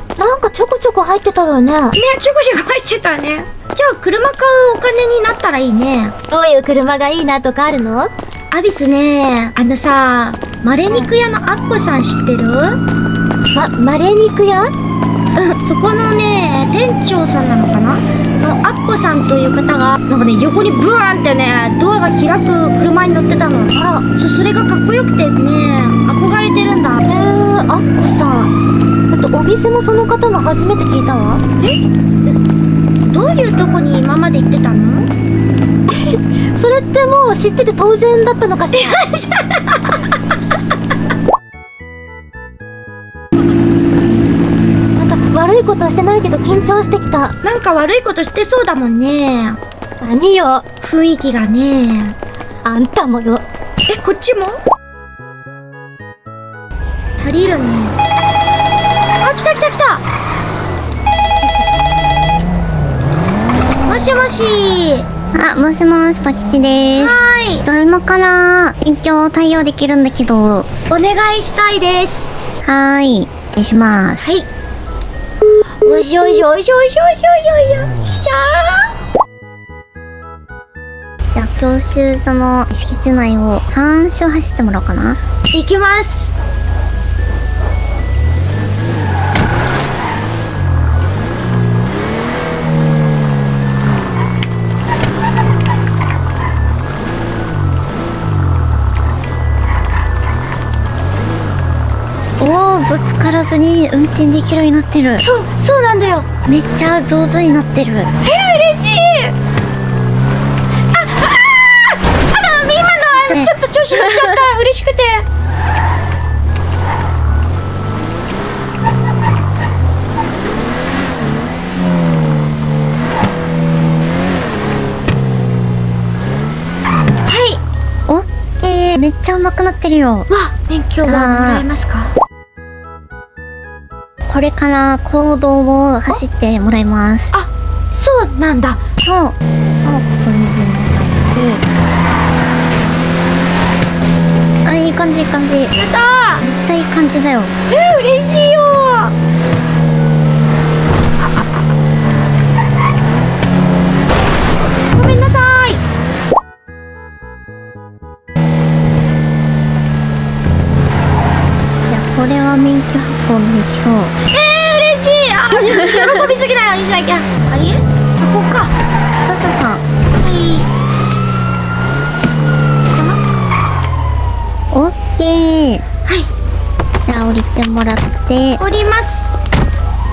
なんかちょこちょこ入ってたよね。ちょこちょこ入ってたねじゃあ車買うお金になったらいいね。どういう車がいいなとかあるの？アビスねあのさマレ肉屋のアッコさん知ってる？ま、マレ肉屋？うんそこのね店長さんなのかな？のアッコさんという方がなんかね横にブワーンってねドアが開く車に乗ってたの。あら。そそれがかっこよくてね憧れてるんだ。えー、アッコさん。あと、お店もその方の初めて聞いたわ。どういうとこに今まで行ってたの？それってもう知ってて当然だったのかしら？なんか悪いことはしてないけど緊張してきた。なんか悪いことしてそうだもんね。何よ？雰囲気がね。あんたもよ。えこっちも？足りるね。あ来た来た来たもしもし。あ、もしもし、パキチです。はーいと今から勉強対応できるんだけど、はお願いしたいです。ーい、お願いします。はい。おいしょいしょいしょいしょいしょいしょいしじゃあ、教習所の敷地内を3周走ってもらおうかな。ょ行きますからずに運転できるようになってる。そうそうなんだよ。めっちゃ上手になってる。え嬉しい。あああら今のはちょっと調子乗っちゃった。嬉しくて。めっちゃ上手くなってるよ。わ免許はもらえますか？これから行動を走ってもらいます。あそうなんだそう。あ、ここ右曲がって。あ、いい感じ、いい感じ。めっやったちゃいい感じだよ。ーえ嬉しいこれは免許発行できそう。えー、嬉しい。あ喜びすぎないようにしなきゃ。あれここか。そうそうそう。はい。オッケー。はい。じゃあ降りてもらって、降ります。